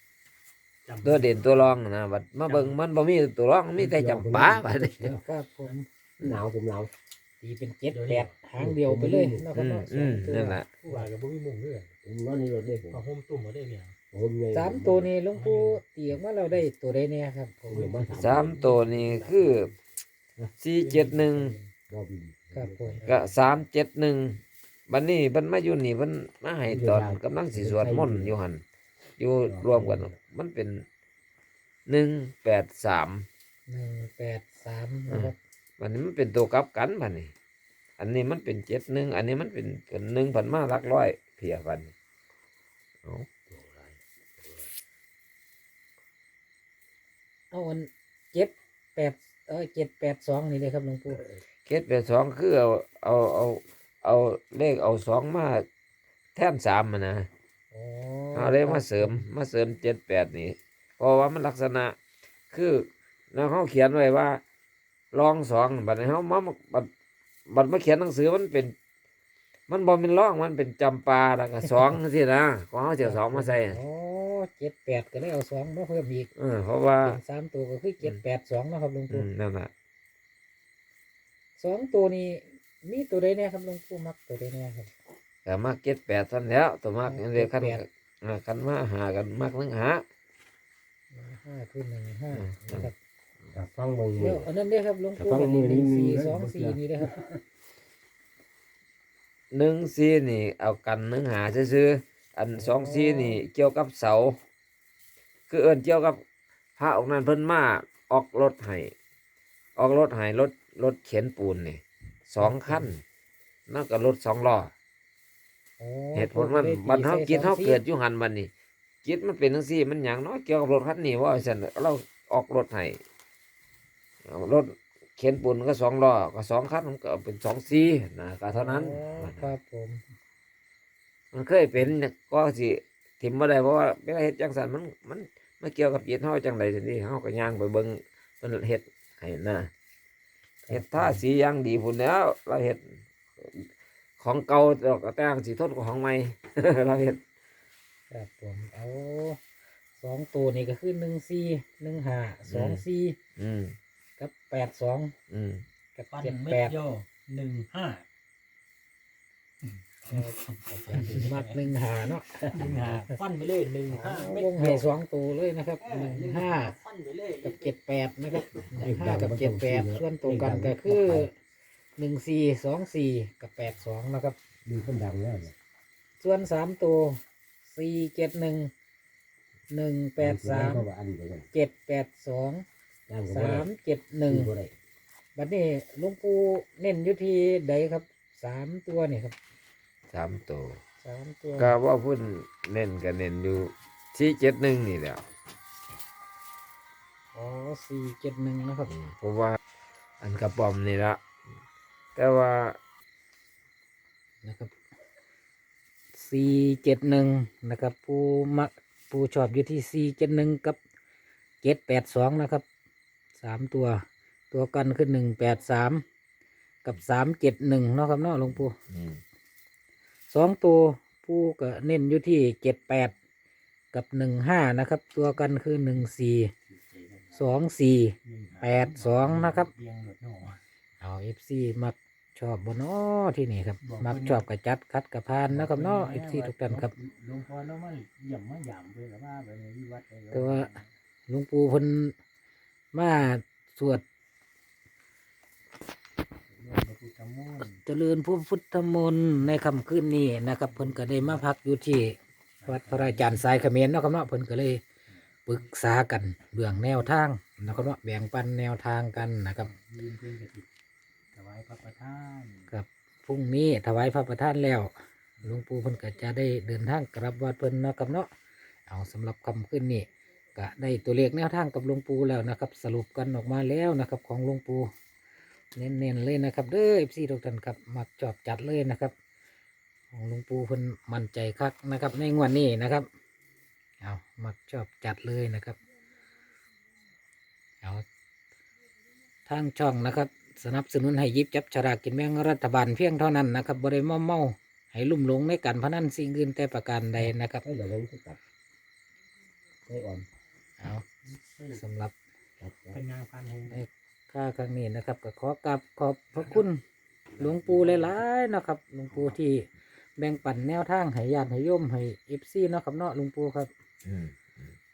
ตัวเด่นตัวรองนะบัดมาเบิ่งมันบ่มีตัวรองมีแต่จำปาบัดนี้ครับผมหนาวผมหนาวตีเป็นเจ็ดแปดหางเดียวไปเลยเนาะคอืรับมเนาะอืมสองตัวนั่นแหละผู้ว่ากับบ่มีมุงเด้อผมนอนในรถได้ผมเอาห่มตุ่มมาได้เนี่ยผมเลยสามตัวนี้หลวงปู่เตียงว่าเราได้ตัวใดเนี่ยครับผมผมมาสามตัวนี้คือสี่เจ็ดหนึ่งรอบินครับผมก็สามเจ็ดหนึ่งบัดนี้เพิ่นมาอยู่นี่เพิ่นมาให้ตอนกำลังสิสวดมนต์อยู่หั่น อยู่รวมกันมันเป็นหนึ่งแปดสามหนึ่งแปดสามนะครับบัดนี้มันเป็นตัวกลับกันบัดนี้อันนี้มันเป็นเจ็ดหนึ่งอันนี้มันเป็นเป็นหนึ่งพันมาหลักร้อยเพียบัดนี้เอาเอาอันเจ็ดแปดเออเจ็ดแปดสองนี่เลยครับหลวงปู่เคสเป็นสองคือเอาเอาเอาเอาเลขเอาสองมาแทนสามมานะอ๋อ เอาเลยมาเสริมมาเสริมเจ็ดแปดนี่เพราะว่ามันลักษณะคือนะเขาเขียนไว้ว่าลองสองบัดนี้เขามาบัดบัดมาเขียนหนังสือมันเป็น มันบอเป็นร่องมันเป็นจำปาแล้วก็สองสินะของเขาเจียวสองมาใส่อ๋อเจ็ดแปดก็เลยเอาสองมาเพิ่มอีกเออเพราะว่าเป็นสามตัวก็คือเจ็ดแปดสองนะครับหลวงอืปู่มนั่นแหละสองตัวนี้มีตัวใดเนี่ยครับหลวงปู่มักตัวใดเนี่ยครับ แต่มากเจ็ดแปดท่านแล้วตัวมากอ๋อนี่เลยขั้นเจ็ดแปดอ่าขั้นมาหากันมากนึงหาห้าคือหนึ่งห้าอืมนะครับถ้าฟังเบิ่งเดี๋ยวอันนั้นเด้อครับหลวงปู่แต่ฟังมือนี้หนึ่งมีสี่เลยสองบ่เชื่สี่อนี่นะครับหนึ่งซีนี่ เอากันหนึ่งหาซื้อๆอันสองซีนี่ เกี่ยวกับเสา คือเอินเกี่ยวกับพระองค์นั้นเพิ่นมาออกรถให้ออกรถให้รถรถเข็นปูนนี่สองคันนั่นก็รถสองล้อโอ้ เหตุผลมันได้มันเฮาใส่กิจสอเฮางสี่เกิดอยู่หันมันนี่กิจมันเป็นจังซี่มันหยังเนาะเกี่ยวกับรถคันนี้ว่าซั่นเราออกรถให้เอารถเข็นปูนก็สองล้อก็สองคันมันก็เป็นสองซีนะก็เท่านั้นอ๋อครับผมมันเคยเป็นเนี่ยก็สิถิ่มบ่ได้เพราะว่าเวลาเฮ็ดจังซั่นมันมันมันเกี่ยวกับจิตเฮาจังไดซั่นนี่เฮาก็ย่างไปเบิ่งเพิ่นเฮ็ดให้นะเฮ็ดท่าสีอย่างดีพุ่นแล้ว เราเฮ็ด ของเก่าเราก็แต่งสิทนกว่าของใหม่เราเฮ็ดครับผมเอาสองตัวนี่ก็คือหนึ่งสี่หนึ่งห้าสองสี่อืมกับแปดสองอืมกับปั้นเจ็ดเม็แปดดเดียวหนึ่งห้ามักหนึ่งหาเนาะหนึ่งห้าฟันไปเลยหนึ่งห้าเม็ดวงเดีให้ยวสองตัวเลยนะครับหนึ่งห้าฟันไปเลย กับเจ็ดแปดนะครับหนึ่งห้ากับเจ็ดแปดส่วนตัวกันก็คือ หนึ่งสี่สองสี่กับแปดสองนะครับมีคนดังแล้วเนี่ยส่วนสามตัวสี่เจ็ดหนึ่งหนึ่งแปดสามเขาว่าอันนี้เลยเจ็ดแปดสองย่างก็บ่สาได้มเจ็ดหนึ่งบ่ได้บัดนี้หลุงปู่เน้นอยู่ที่ใดครับสามตัวนี่ครับสามตัวสามตัวก็ว่าเพิ่นเน้นก็เน้นอยู่ที่เจ็ดหนึ่งนี่แหละอ๋อสี่เจ็ดหนึ่งนะครับอืมเพราะว่าอันกระป๋อมนี่ละ แต่ว่านะครับสี่เจ็ดหนึ่งนะครับ ผู้มักผู้ชอบอยู่ที่สี่เจ็ดหนึ่งกับเจ็ดแปดสองนะครับสามตัวตัวกันคือหนึ่งแปดสามกับสามเจ็ดหนึ่งเนาะครับเนาะหลวงปู่อืมสองตัวผู้ก็เน้นอยู่ที่เจ็ดแปดกับหนึ่งห้านะครับ ตัวกันคือหนึ่งสี่สองสี่แปดสองนะครับเบียงหลุดเนาะเอาเอฟซีมัก ชอบบนอ้อที่นี่ครับบอกมักเพิ่นชอบกระจัดคัดกระพานนะครับเนาะเอฟซีทุกท่านครับหลวงพ่อแล้วมาเยี่ยมมาหยามด้วยแล้วว่าไปในที่วัดเลยแต่ว่าหลวงปู่เพิ่นมาสวดเรื่องพระพุทธมนต์เจริญพระพุทธมนต์ในค่ำคืนนี้นะครับเพิ่นก็ได้มาพักอยู่ที่วัดพระอาจารย์สายเขมรเนาะครับเนาะเพิ่นก็เลยปรึกษากันเบื้องแนวทางนะครับเนาะแบ่งปันแนวทางกันนะครับยืนเพื่อนกติ ถวายพระประธานกับพรุ่งนี้ถวายพระประธานแล้วหลวงปู่เพิ่นก็จะได้เดินทางกลับวัดเพิ่นเนาะครับเนาะเอาสำหรับคำขึ้นนี่ก็ได้ตัวเลขแนวทางกับหลวงปู่แล้วนะครับ สรุปกันออกมาแล้วนะครับ ของหลวงปู่เน้นๆเลยนะครับเด้อเอฟซีทุกท่านครับมักจอบจัดเลยนะครับ ของหลวงปู่เพิ่นมั่นใจคักนะครับ ในงวดนี้นะครับเอามักชอบจัดเลยนะครับเอาทางช่องนะครับ สนับสนุนให้หยิบจับฉลากกินแบ่งรัฐบาลเพียงเท่านั้นนะครับบริเมาเมาให้ลุ่มหลงในการพนันสิ่งอื่นแต่ประการใดนะครับให้เดี๋ยวเราจะตัดให้อ่อนเอาสำหรับตัดเป็นงานพันหงในค่าครั้งนี้นะครับก็ขอกราบขอบพระคุณหลวงปู่หลายๆนะครับหลวงปู่ที่แบ่งปันแนวทางให้ญาติให้โยมให้เอฟซีเนาะครับเนาะหลวงปู่ครับอืม